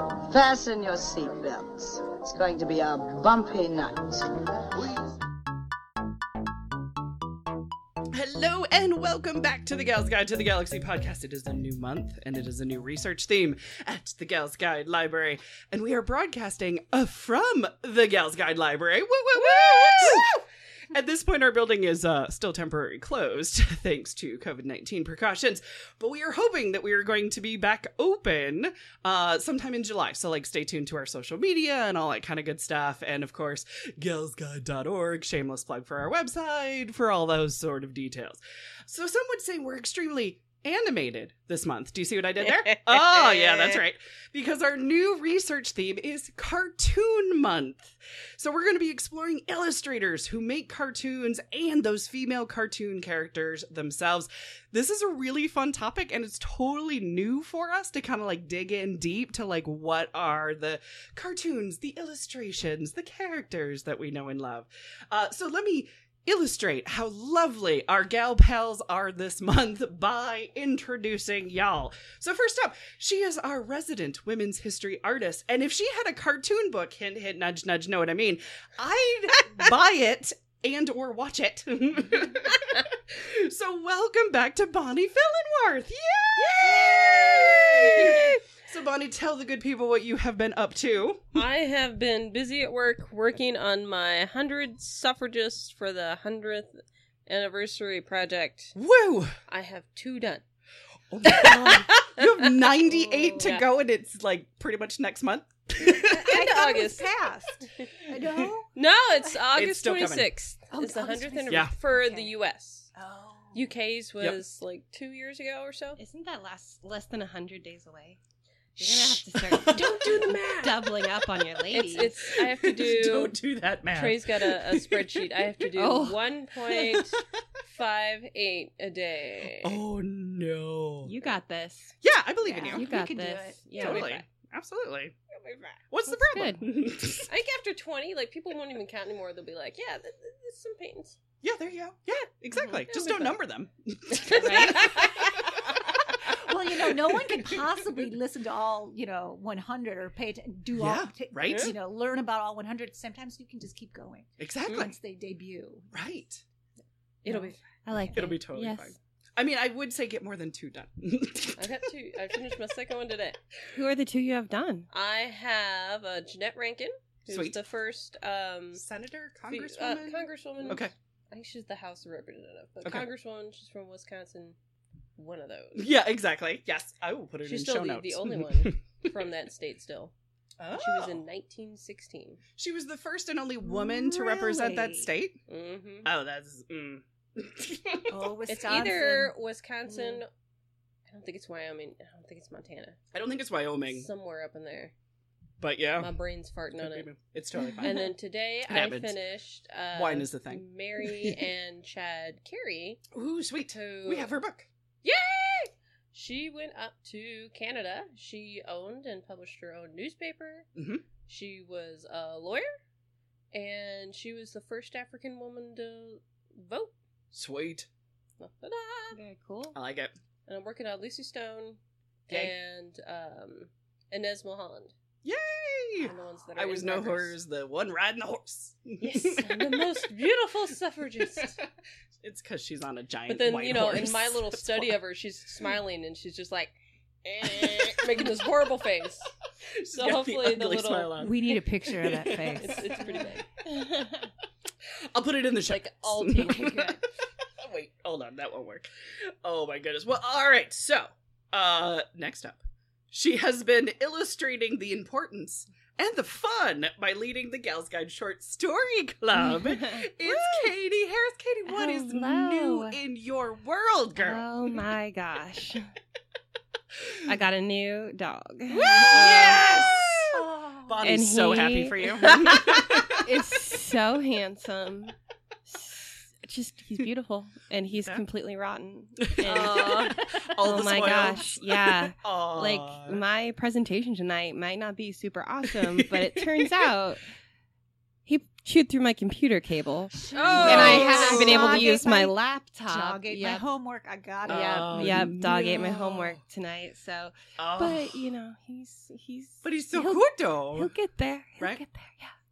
Fasten your seatbelts. It's going to be a bumpy night. Hello and welcome back to the Gals Guide to the Galaxy podcast. It is a new month and it is a new research theme at the Gals Guide Library, and we are broadcasting uh, from the Gals Guide Library. Woo, woo, woo! At this point, our building is uh, still temporarily closed thanks to COVID 19 precautions, but we are hoping that we are going to be back open uh, sometime in July. So, like, stay tuned to our social media and all that kind of good stuff. And of course, galsguide.org, shameless plug for our website, for all those sort of details. So, some would say we're extremely animated this month. Do you see what I did there? oh, yeah, that's right. Because our new research theme is Cartoon Month. So we're going to be exploring illustrators who make cartoons and those female cartoon characters themselves. This is a really fun topic and it's totally new for us to kind of like dig in deep to like what are the cartoons, the illustrations, the characters that we know and love. Uh, so let me illustrate how lovely our gal pals are this month by introducing y'all. So first up, she is our resident women's history artist, and if she had a cartoon book, hint hint nudge nudge, know what I mean, I'd buy it and or watch it. so welcome back to Bonnie Fillenworth. Yay! So Bonnie, tell the good people what you have been up to. I have been busy at work working on my 100 suffragists for the 100th anniversary project. Woo! I have two done. Oh my God. you have 98 to Yeah. go and it's like pretty much next month. End I thought it was August. passed. No. No, it's August still coming. 26th. Oh, it's the 100th anniversary Yeah. for Okay. the US. Oh. UK's was like two years ago or so. Isn't that last less than hundred days away? You're gonna have to start Don't do the math. doubling up on your ladies. It's, it's, I have to do. Don't do that, man. Trey's got a, a spreadsheet. I have to do Oh. 1.58 a day. Oh no. you got this. yeah, I believe in you. You got can do this. it. Yeah, totally. Absolutely. That's What's the problem? I think after 20, like people won't even count anymore. They'll be like, yeah, th- th- there's some paintings. yeah, there you go. Yeah, exactly. Mhm. Just don't we number them. Right? Well, you know, no one can possibly listen to all, you know, 100 or pay to do Yeah, all, t- right? You know, learn about all 100. Sometimes you can just keep going exactly. once they debut. Right. It'll be. I like It'll it. be totally yes. fine. I mean, I would say get more than two done. I've got two. I finished my second one today. Who are the two you have done? I have uh, Jeannette Rankin, who's Sweet. the first um, Senator, Congresswoman. uh, Congresswoman. Okay. I think she's the House Representative, but Okay. Congresswoman. She's from Wisconsin. One of those. Yeah, exactly. Yes, I will put it She's in still show the, notes. the only one from that state. Still, oh. she was in 1916. She was the first and only woman to represent that state. Mm-hmm. Oh, that's. Mm. Oh, Wisconsin. It's either Wisconsin. I don't think it's Wyoming. I don't think it's Montana. I don't think it's Wyoming, Somewhere up in there. but yeah, My brain's farting on it. it's totally fine. And then today I finished. Uh, Wine is the thing. Mary Ann Shadd Cary. Ooh, sweet. Who We have her book. Yay! She went up to Canada. She owned and published her own newspaper. Mhm. She was a lawyer, and she was the first African woman to vote. Sweet. Ta-da! Very cool. I like it. And I'm working on Lucy Stone Yay. and um, Inez Milholland. Yay! are the ones that are I was in no progress. horrors, the one riding the horse. Yes, I'm the most beautiful suffragist. it's because she's on a giant. But then, white you know, horse. in my little That's study why. of her, she's smiling and she's just like eh, making this horrible face. She's so hopefully the ugly little- smile on. We need a picture of that face. It's, it's pretty big. I'll put it in the show. like all notes. teenage good. Wait, hold on, that won't work. Oh my goodness. Well, all right. So, uh, next up, she has been illustrating the importance and the fun by leading the Gals Guide Short Story Club. It's Katie Harris. Katie, what is Hello. new in your world, girl? Oh my gosh. I got a new dog. Yes! Oh. So happy for you. It's so handsome. S- just he's beautiful and he's Yeah. completely rotten. Aw. And, All oh the my spoils. gosh, yeah. Aw. Like my presentation tonight might not be super awesome, but it turns out he chewed through my computer cable, Oh, and I Oh. haven't been able to use my my- laptop. Dog ate my homework. I got it. Oh, yeah, yep. Dog ate my homework tonight. So, Oh. but you know, he's he's But he's so he'll- good though. He'll get there. He'll Right? get there. Yeah.